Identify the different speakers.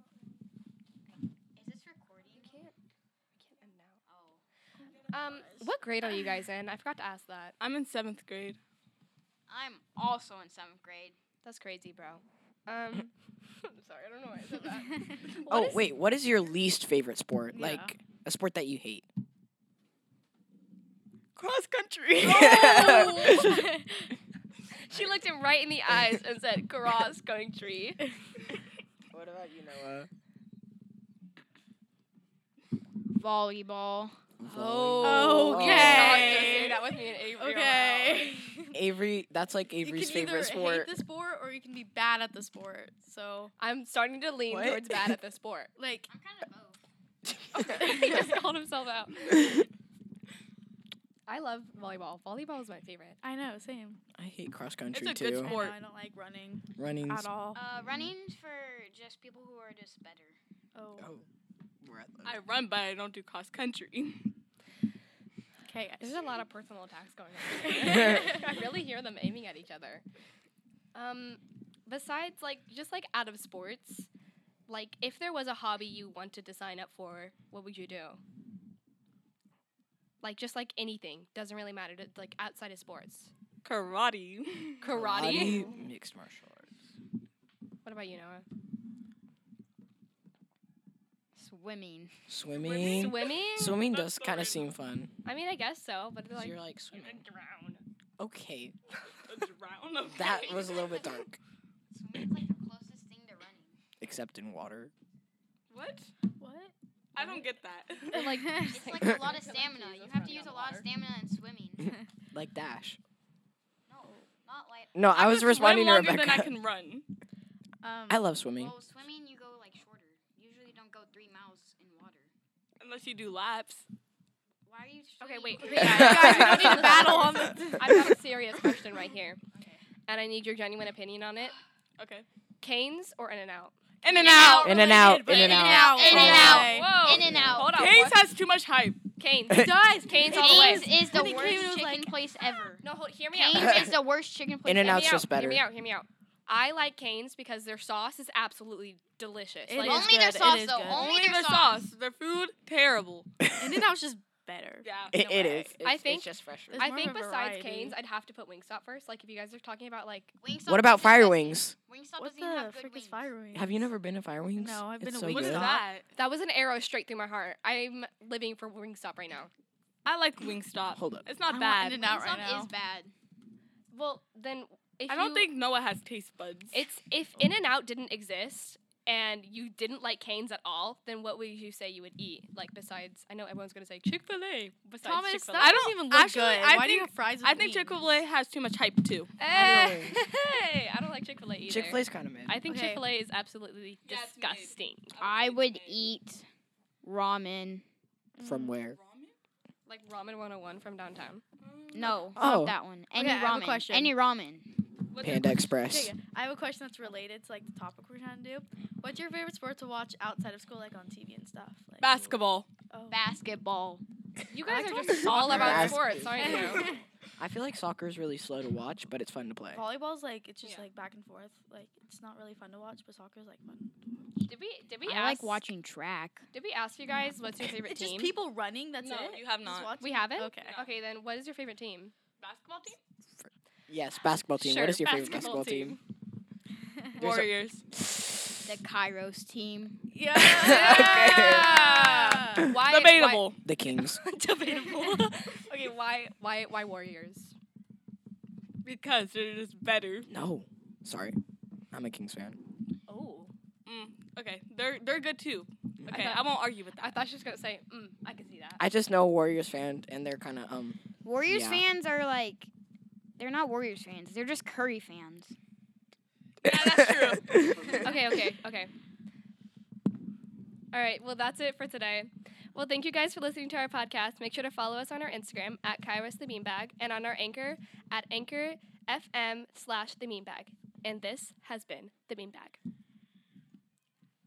Speaker 1: Is this recording?
Speaker 2: You can't. I can't end now.
Speaker 1: Oh.
Speaker 2: Um, what grade are you guys in? I forgot to ask that.
Speaker 3: I'm in seventh grade.
Speaker 1: I'm also in seventh grade.
Speaker 2: That's crazy, bro. Um, I'm sorry, I don't know why I said
Speaker 1: Uh,
Speaker 2: that. What
Speaker 4: Oh
Speaker 2: is-
Speaker 4: wait, what is your least favorite sport?
Speaker 3: Yeah.
Speaker 4: Like a sport that you hate? Cross
Speaker 2: Oh! she looked him right in the eyes and said, "Cross country."
Speaker 4: what about you, Noah?
Speaker 1: Volleyball.
Speaker 5: Oh.
Speaker 4: Volleyball.
Speaker 2: You cannot
Speaker 3: Okay.
Speaker 2: just say that with me and Avery. around.
Speaker 5: Okay.
Speaker 4: Avery, that's like
Speaker 5: you can
Speaker 4: Avery's
Speaker 5: either
Speaker 4: favorite sport.
Speaker 5: hate the sport or you can be bad at the sport. So
Speaker 2: I'm starting to lean
Speaker 4: What?
Speaker 2: towards bad at this sport.
Speaker 5: like
Speaker 1: I'm kind of both.
Speaker 2: he just called himself out. I love volleyball. Volleyball is my favorite.
Speaker 5: I know, same.
Speaker 4: I hate cross country
Speaker 3: a
Speaker 4: too.
Speaker 3: good
Speaker 5: I, know,
Speaker 3: Sport.
Speaker 5: I don't like running
Speaker 4: Running.
Speaker 5: at all.
Speaker 1: Uh, running for just people who are just better.
Speaker 5: Oh.
Speaker 4: Oh, we're at the-
Speaker 3: I run, but I don't do cross country.
Speaker 5: Okay, guys.
Speaker 2: There's a lot of personal attacks going on. here. I really hear them aiming at each other. Um, besides, like, just like out of sports, like, if there was a hobby you wanted to sign up for, what would you do? Like, just like anything. Doesn't really matter. to- Like, outside of sports.
Speaker 3: Karate.
Speaker 2: Karate.
Speaker 4: mixed martial arts.
Speaker 2: What about you, Noah?
Speaker 1: Swimming.
Speaker 4: Swimming.
Speaker 2: Swimming?
Speaker 4: Swimming
Speaker 3: That's
Speaker 4: does
Speaker 3: so
Speaker 4: kind of
Speaker 3: random.
Speaker 4: seem fun.
Speaker 2: I mean, I guess so, but
Speaker 4: 'Cause
Speaker 2: like,
Speaker 4: you're like swimming.
Speaker 2: drown.
Speaker 4: Okay,
Speaker 3: drown. Okay.
Speaker 4: that was a little bit dark.
Speaker 1: Swimming's like the closest thing to running.
Speaker 4: Except in water.
Speaker 3: What?
Speaker 5: what?
Speaker 3: I don't get that.
Speaker 2: You're like,
Speaker 1: It's like a lot of stamina. You have to use a lot of stamina in swimming.
Speaker 4: Like dash.
Speaker 1: No, not like.
Speaker 4: No, I, was
Speaker 3: just
Speaker 4: responding to
Speaker 3: swim longer
Speaker 4: Rebecca.
Speaker 3: than I can run.
Speaker 5: Um,
Speaker 4: I love swimming.
Speaker 1: Well, swimming you go like shorter. Usually you don't go three miles in water.
Speaker 3: Unless you do laps.
Speaker 1: Why are you?
Speaker 2: Okay,
Speaker 1: swimming?
Speaker 2: wait.
Speaker 1: Okay,
Speaker 2: guys,
Speaker 5: guys,
Speaker 2: we
Speaker 5: we don't need to battle on
Speaker 2: this. I've got a serious question right here,
Speaker 1: Okay.
Speaker 2: and I need your genuine opinion on it.
Speaker 3: Okay.
Speaker 2: Canes or In and Out?
Speaker 3: In and out.
Speaker 4: In and out, in and
Speaker 1: out, in and out.
Speaker 2: Whoa.
Speaker 1: In and out.
Speaker 2: Hold on.
Speaker 3: Hayes
Speaker 2: what?
Speaker 3: has too much hype.
Speaker 2: Canes.
Speaker 5: Guys,
Speaker 2: Canes all the way.
Speaker 1: Cane's is the
Speaker 5: When he came, it
Speaker 1: worst
Speaker 5: was
Speaker 1: chicken
Speaker 5: like,
Speaker 1: place ever.
Speaker 2: No, hold, hear me out.
Speaker 1: Cane's is the worst chicken place.
Speaker 2: Hear
Speaker 4: In-N-Out's
Speaker 2: me
Speaker 1: ever.
Speaker 4: just
Speaker 2: out,
Speaker 4: better.
Speaker 2: Hear me out. Hear me out. I like Canes because their sauce is absolutely delicious.
Speaker 5: It
Speaker 2: like,
Speaker 5: is.
Speaker 1: Only their
Speaker 5: good, it
Speaker 1: sauce
Speaker 5: is
Speaker 1: though.
Speaker 5: good.
Speaker 1: Only
Speaker 3: their sauce. Their food terrible.
Speaker 5: And then I was just better.
Speaker 3: Yeah.
Speaker 4: It,
Speaker 3: no
Speaker 4: it
Speaker 3: way.
Speaker 4: is.
Speaker 2: I think-
Speaker 4: just fresher.
Speaker 5: There's
Speaker 2: I
Speaker 5: more
Speaker 2: think
Speaker 5: of a
Speaker 2: besides
Speaker 5: variety.
Speaker 2: Canes, I'd have to put Wingstop first. Like if you guys are talking about like
Speaker 1: Wingstop
Speaker 4: What about
Speaker 1: doesn't
Speaker 4: fire
Speaker 1: have-
Speaker 4: wings?
Speaker 1: Wingstop
Speaker 5: What
Speaker 1: doesn't even
Speaker 5: the
Speaker 1: have good
Speaker 5: frick is
Speaker 1: wings.
Speaker 5: fire wings?
Speaker 4: Have you never been to fire wings?
Speaker 5: No, I've been
Speaker 4: It's
Speaker 5: to
Speaker 4: so
Speaker 5: Wingstop.
Speaker 3: What is
Speaker 4: good.
Speaker 3: that?
Speaker 2: that was an arrow straight through my heart. I'm living for Wingstop right now.
Speaker 3: I like Wingstop.
Speaker 4: Hold up.
Speaker 3: It's
Speaker 5: I
Speaker 3: not
Speaker 5: want
Speaker 3: bad.
Speaker 5: In-N-Out. Not right
Speaker 1: Wingstop
Speaker 5: now.
Speaker 1: is bad.
Speaker 2: Well, then if
Speaker 3: I don't
Speaker 2: you-
Speaker 3: think Noah has taste buds.
Speaker 2: it's if In and Out didn't exist and you didn't like Canes at all, then what would you say you would eat? Like besides, I know everyone's gonna say Chick Fil A. Besides
Speaker 5: Thomas,
Speaker 2: Chick-fil-A.
Speaker 5: that
Speaker 3: I
Speaker 5: doesn't
Speaker 3: don't-
Speaker 5: even look
Speaker 3: actually,
Speaker 5: good.
Speaker 3: I
Speaker 5: Why do you
Speaker 3: think-
Speaker 5: have fries with
Speaker 3: I think Chick
Speaker 5: wings?
Speaker 3: Fil A has too much hype too.
Speaker 2: Hey,
Speaker 4: Really?
Speaker 2: hey, I don't like Chick Fil A either.
Speaker 4: Chick Fil A's kind of mid.
Speaker 2: I think
Speaker 5: Okay.
Speaker 2: Chick Fil A is absolutely
Speaker 3: Yeah, it's mid.
Speaker 2: disgusting.
Speaker 1: I would eat ramen.
Speaker 4: From where?
Speaker 2: Like ramen 101 from downtown.
Speaker 1: No,
Speaker 4: Oh.
Speaker 1: not that one. Any
Speaker 5: Okay, I
Speaker 1: ramen.
Speaker 5: have a question.
Speaker 1: Any ramen.
Speaker 4: Panda
Speaker 5: Okay,
Speaker 4: Express.
Speaker 5: I have a question that's related to like the topic we're trying to do. What's your favorite sport to watch outside of school, like on TV and stuff? Like,
Speaker 3: Basketball.
Speaker 5: oh.
Speaker 1: Basketball.
Speaker 2: You
Speaker 5: I
Speaker 2: guys
Speaker 5: like
Speaker 2: are
Speaker 5: to watch
Speaker 2: just all
Speaker 5: soccer.
Speaker 2: about
Speaker 4: Ask
Speaker 2: sports,
Speaker 4: me.
Speaker 2: aren't you?
Speaker 4: I feel like soccer is really slow to watch, but it's fun to play.
Speaker 5: Volleyball's like it's just
Speaker 3: Yeah.
Speaker 5: like back and forth. Like it's not really fun to watch, but soccer's like fun.
Speaker 2: Did we? Did we
Speaker 1: I
Speaker 2: ask?
Speaker 1: like watching track.
Speaker 2: Did we ask you guys what's your favorite
Speaker 5: It's
Speaker 2: team?
Speaker 5: just people running. That's
Speaker 3: No,
Speaker 5: it.
Speaker 3: you have
Speaker 5: Just
Speaker 3: not.
Speaker 5: watching?
Speaker 2: we haven't.
Speaker 5: Okay.
Speaker 2: Okay, then what is your favorite team?
Speaker 3: Basketball team?
Speaker 4: Yes, basketball team.
Speaker 2: Sure,
Speaker 4: what is your favorite
Speaker 2: basketball
Speaker 4: basketball team? There's a-
Speaker 3: Warriors.
Speaker 1: The Kairos team.
Speaker 5: Yeah.
Speaker 2: Okay. Why? why-
Speaker 3: Debatable.
Speaker 4: The Kings.
Speaker 2: Debatable. okay, why? Why? Why Warriors?
Speaker 3: Because they're just better.
Speaker 4: No. Sorry. I'm a Kings fan.
Speaker 2: Oh,
Speaker 3: Mm, okay. They're they're good too. Okay,
Speaker 2: thought-
Speaker 3: I won't argue with
Speaker 2: I
Speaker 3: that.
Speaker 2: thought she was gonna say, mm, I can see that.
Speaker 4: I just know Warriors fan, and they're kind of um.
Speaker 1: Warriors
Speaker 4: Yeah.
Speaker 1: fans are like, they're not Warriors fans. They're just Curry fans.
Speaker 3: Yeah, that's
Speaker 4: true.
Speaker 2: okay, okay, okay. All right, well, that's it for today. Well, thank you guys for listening to our podcast. Make sure to follow us on our Instagram at Kairos the Beanbag and on our anchor at anchor FM slash the Beanbag. And this has been the Beanbag.